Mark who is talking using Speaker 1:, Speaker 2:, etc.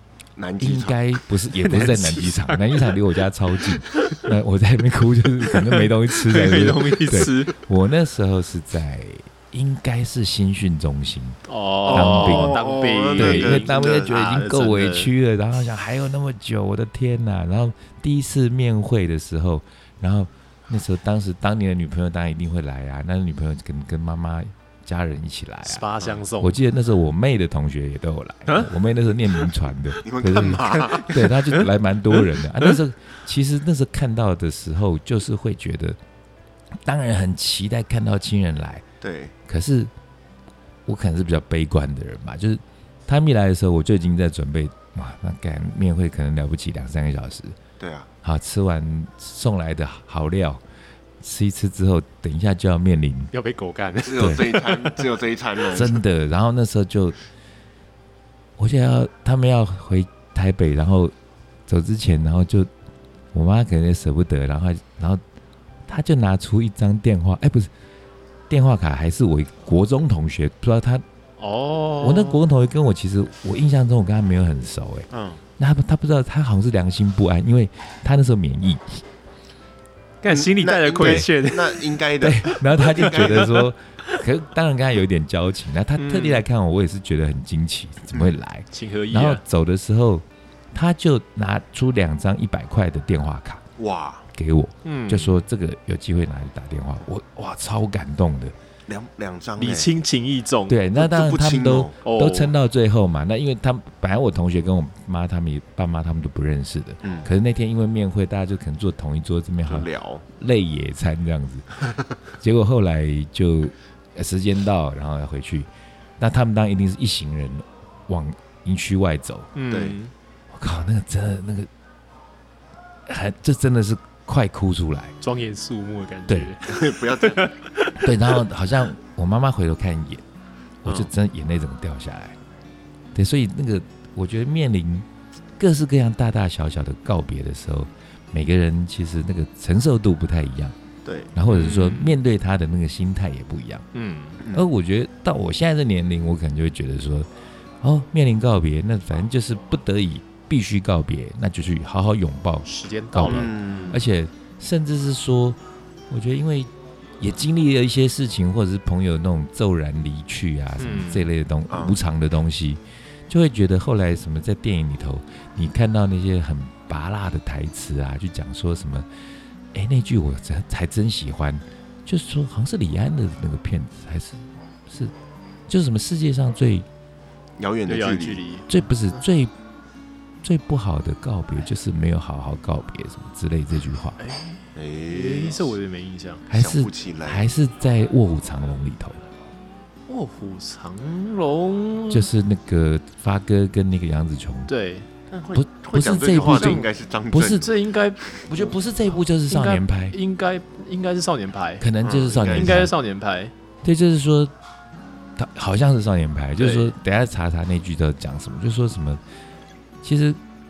Speaker 1: 南极
Speaker 2: 应
Speaker 1: 场
Speaker 2: 该不是，也不是在南机场，南机场离我家超近。那我在那边哭，就是反正没东西吃 的。
Speaker 3: 没东西
Speaker 2: 对
Speaker 3: 吃
Speaker 2: 我那时候是在，应该是新训中心，
Speaker 3: 哦，
Speaker 1: 当兵
Speaker 3: 当兵，
Speaker 1: 对
Speaker 2: 对，因
Speaker 1: 对
Speaker 2: 为单位就
Speaker 1: 真
Speaker 2: 觉得已
Speaker 3: 啊
Speaker 2: 经够委屈了，然后想还有那么久，我的天呐！然后第一次面会的时候，然后那时候当时当年的女朋友当然一定会来啊，那女朋友跟跟妈妈家人一起来
Speaker 3: 十
Speaker 2: 啊。
Speaker 3: 八相送
Speaker 2: 我，记得那时候我妹的同学也都有来，
Speaker 3: 啊
Speaker 2: 我妹那时候念民传的，
Speaker 1: 你们
Speaker 2: 可是
Speaker 1: 干嘛？
Speaker 2: 对，他就来蛮多人的啊。那时候其实那时候看到的时候，就是会觉得，当然很期待看到亲人来，
Speaker 1: 对，
Speaker 2: 可是我可能是比较悲观的人吧，就是他们一来的时候，我就已经在准备哇，那赶面会可能了不起两三个小时，
Speaker 1: 对啊，
Speaker 2: 好吃完送来的好料，吃一吃之后，等一下就要面临
Speaker 3: 要被狗干，
Speaker 1: 只有这一餐，只有这一餐了，
Speaker 2: 真的。然后那时候就，我想要他们要回台北，然后走之前，然后就我妈可能也舍不得，然后然后她就拿出一张电话，哎，不是电话卡，还是我国中同学，不知道他，
Speaker 3: 哦，
Speaker 2: 我那国中同学跟我其实我印象中我跟他没有很熟，哎，
Speaker 1: 嗯，
Speaker 2: 那他不他不知道他好像是良心不安，因为他那时候免疫，
Speaker 3: 干心里带着亏欠，
Speaker 1: 那应该的
Speaker 2: 对，，然后他就觉得说。可当然跟他有一点交情，那他特地来看我，我也是觉得很惊奇，怎么会来？
Speaker 3: 情何以
Speaker 2: 然后
Speaker 3: 啊？
Speaker 2: 走的时候，他就拿出两张一百块的电话卡
Speaker 1: 哇，
Speaker 2: 给我，
Speaker 3: 嗯
Speaker 2: 就说这个有机会拿去打电话。我哇，超感动的。
Speaker 1: 两两张欸
Speaker 3: 礼轻情意重，
Speaker 2: 对，那
Speaker 1: 这
Speaker 2: 当然
Speaker 1: 不
Speaker 2: 他们
Speaker 1: 轻
Speaker 2: 都
Speaker 1: 哦
Speaker 3: 哦，
Speaker 2: 都撑到最后嘛。那因为他们本来我同学跟我妈他们也爸妈他们都不认识的，
Speaker 1: 嗯，
Speaker 2: 可是那天因为面会，大家就可能坐同一桌，这边
Speaker 1: 就
Speaker 2: 好
Speaker 1: 聊，
Speaker 2: 类野餐这样 子。结果后来就呃时间到，然后要回去，那他们当然一定是一行人往营区外走。
Speaker 3: 嗯，
Speaker 2: 我靠，那个真的那个，还这真的是快哭出 来。
Speaker 3: 庄严肃穆的感
Speaker 2: 对
Speaker 3: 觉，
Speaker 1: 不要这样，
Speaker 2: 对，然后好像我妈妈回头看一眼，我就
Speaker 3: 嗯
Speaker 2: 真的眼泪整个掉下来。对，所以那个我觉得面临各式各样大大小小的告别的时候，每个人其实那个承受度不太一样，
Speaker 1: 对，
Speaker 2: 然后或者是说
Speaker 3: 嗯
Speaker 2: 面对他的那个心态也不一样。
Speaker 3: 嗯，
Speaker 1: 嗯
Speaker 2: 而我觉得到我现在这年龄，我可能就会觉得说，哦，面临告别，那反正就是不得已必须告别，那就去好好拥抱
Speaker 3: 时间到了，
Speaker 1: 嗯
Speaker 2: 而且甚至是说，我觉得因为也经历了一些事情，或者是朋友那种骤然离去啊，什么
Speaker 3: 嗯
Speaker 2: 这类的东、
Speaker 1: 啊
Speaker 2: 无常的东西，就会觉得后来什么在电影里头，你看到那些很拔辣的台词啊，就讲说什么，哎，那句我真还真喜欢，就是说好像是李安的那个片子，还是是就是什么世界上最
Speaker 1: 遥远的
Speaker 3: 对啊，
Speaker 1: 距
Speaker 3: 距
Speaker 1: 离，
Speaker 3: 离，
Speaker 2: 最不是最。最不好的告别就是没有好好告别，什么之类这句话。
Speaker 1: 哎
Speaker 3: 诶，，这我也没印象。
Speaker 2: 还
Speaker 1: 想
Speaker 2: 是
Speaker 1: 不起来，
Speaker 2: 还是在《卧虎藏龙》里头，
Speaker 3: 卧虎藏龙
Speaker 2: 就是那个发哥跟那个杨紫琼，
Speaker 3: 对，
Speaker 1: 但会
Speaker 2: 不
Speaker 1: 会讲
Speaker 2: 不是
Speaker 1: 这句话
Speaker 2: 这
Speaker 1: 的
Speaker 2: 一部
Speaker 1: 应该是张震，
Speaker 2: 不是
Speaker 3: 这应该
Speaker 2: 我觉得不是这一部就是少年派，
Speaker 3: 应该应该是少年派，
Speaker 2: 可能就是少年
Speaker 3: 嗯应该
Speaker 2: 派
Speaker 3: 是，少年派。
Speaker 2: 对，就是说，他好像是少年派，就是说
Speaker 3: 对，
Speaker 2: 等一下查查那句都讲什么，就说什么，其实